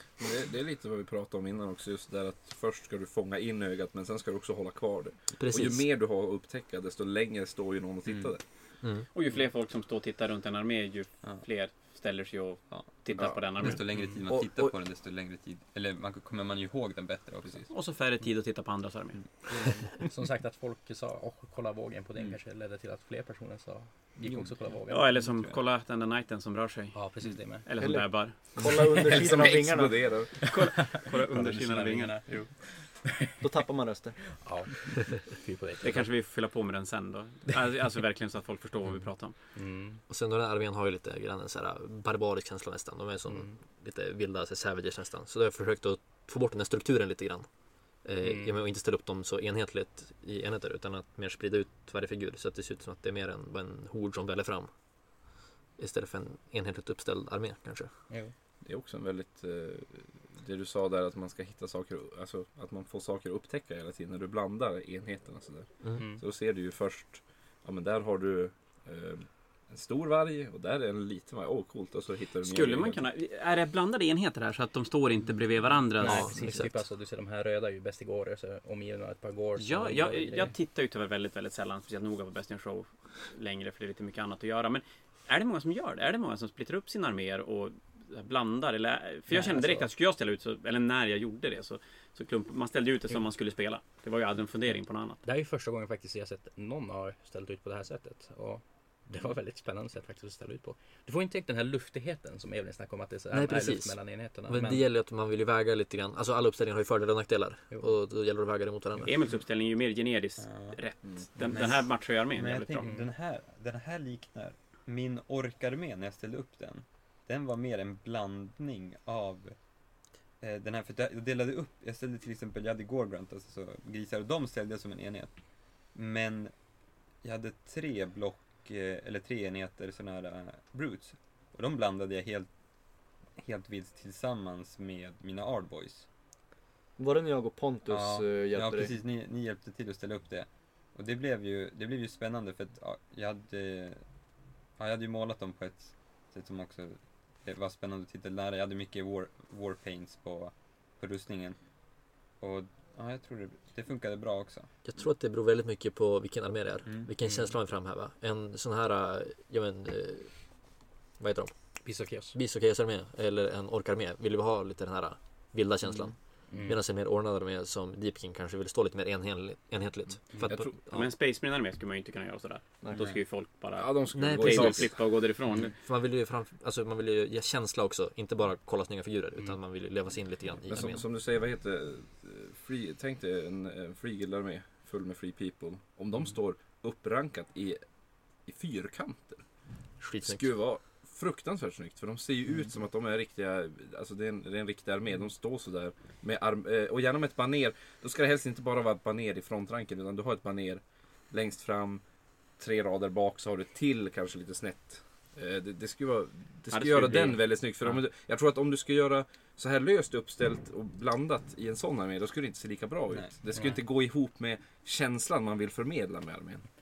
Det, det är lite vad vi pratade om innan också, just där att först ska du fånga in ögat men sen ska du också hålla kvar det. Precis. Och ju mer du har att upptäcka desto längre står ju någon och tittar Mm. där. Mm. Och ju fler folk som står och tittar runt en armé, ju Ja. fler ställer sig och Ja. tittar Ja. på den. Desto längre tid man Och- tittar och- på den, desto längre tid, eller man kommer man ju ihåg den bättre. Ja, precis. Och så färre tid att titta på andras armé. Som sagt att folk sa åh, kolla vågen på den Mm. kanske ledde till att fler personer sa gick också kolla vågen. Ja, eller som kolla den där knighten som rör sig. Ja, precis det med. Eller som Eller- bäbar. Kolla undersidan av vingarna. exploderar. Kolla undersidan av vingarna. Jo. Då tappar man röster. Ja. Fy på det. Kanske vi får fylla på med den sen då. Alltså, alltså verkligen så att folk förstår vad vi pratar om. Mm. Och sen då den här armén har ju lite grann en så här barbarisk känsla nästan. De är som Mm. lite vilda, så savages nästan. Så då har jag försökt att få bort den här strukturen lite grann. Eh, Mm. att inte ställa upp dem så enhetligt i enheter utan att mer sprida ut varje figur så att det ser ut som att det är mer en, en hord som väller fram. Istället för en enhetligt uppställd armé kanske. Jo. Det är också en väldigt, eh, det du sa där att man ska hitta saker, alltså att man får saker att upptäcka hela tiden när du blandar enheterna sådär. Mm. Mm. Så då ser du ju först, ja men där har du eh, en stor varg och där är en liten varg. Åh oh, coolt. Och så hittar du Skulle man kunna... Är det blandade enheter här så att de står inte bredvid varandra? Nej, Ja, precis. exakt. Typ alltså, du ser de här röda är ju bäst igår, så omgivna av ett par gårds. Ja, jag, jag tittar ju tyvärr väldigt, väldigt sällan speciellt noga på Best in Show längre för det är lite mycket annat att göra. Men är det många som gör det? Är det många som splittrar upp sina arméer och blandar? Eller, för jag Nej, kände direkt alltså- att skulle jag ställa ut, så, eller när jag gjorde det, så, så klump, man ställde ut det som man skulle spela. Det var ju aldrig en fundering på något annat. Det här är ju första gången faktiskt jag sett någon har ställt ut på det här sättet. Och det var väldigt spännande sätt faktiskt att ställa ut på. Du får inte riktigt den här luftigheten som Evelyn snackade om att det är, så, Nej, är precis. luft mellan enheterna. Men, det gäller ju att man vill ju väga lite grann. Alltså alla uppställningar har ju fördelar och nackdelar. Jo. Och då gäller det att väga det mot varandra. Emils uppställning är ju mer generiskt Ja. rätt. Mm. Den, Men- den här matchar ju armén Men jävligt bra. den här, den här liknar min orkarmé när jag ställde upp den. Den var mer en blandning av eh, den här, för jag delade upp, jag ställde till exempel, jag hade Gorgrant, alltså så, grisar, och de ställde jag som en enhet. Men jag hade tre block, eh, eller tre enheter sådana här uh, brutes. Och de blandade jag helt, helt vilt tillsammans med mina Ardboys. Var det när jag och Pontus Ja, eh, hjälpte Ja, dig? precis. Ni, ni hjälpte till att ställa upp det. Och det blev ju, det blev ju spännande för att ja, jag hade, ja, jag hade ju målat dem på ett sätt som också det var spännande att titta lära. Jag hade mycket war, war paints på, på rustningen. Och ja, jag tror det, det funkade bra också. Jag tror att det beror väldigt mycket på vilken armé det är. Mm. Vilken känsla man vill framhäva. En sån här, eh, ja men, eh, vad heter de? Chaos. Bisokejsarmé eller en orkarmé vill ju ha lite den här vilda känslan. Mm. Medan en mer ordnad armé som Deepkin kanske vill stå lite mer enhetligt. enhetligt. För att, Jag tror- ja, Men en Space Marine armé skulle man ju inte kunna göra sådär. Nej. Då ska ju folk bara Ja, de skulle Nej, gå flippa och gå därifrån. Mm. för man vill ju fram, alltså man vill ju ge känsla också. Inte bara kolla snygga figurer utan Mm. man vill ju leva sig in lite grann i Men som, armén. som du säger, vad heter eh, free, Tänk dig en, en free-armé full med free people. Om de står upprankat i, i fyrkanter. Skitsnyggt. skulle vara fruktansvärt snyggt. För de ser ju ut som att de är riktiga, alltså det är en, det är en riktig armé. De står sådär med arm, eh, och med ett baner. Då ska det helst inte bara vara ett baner i frontranken utan du har ett baner längst fram, tre rader bak så har du till kanske lite snett. Eh, det, det skulle vara, det skulle skulle göra den väldigt snyggt. För Ja. om, jag tror att om du ska göra så här löst uppställt och blandat i en sån armé, då skulle det inte se lika bra ut. Nej. Det skulle Nej. inte gå ihop med känslan man vill förmedla med armén.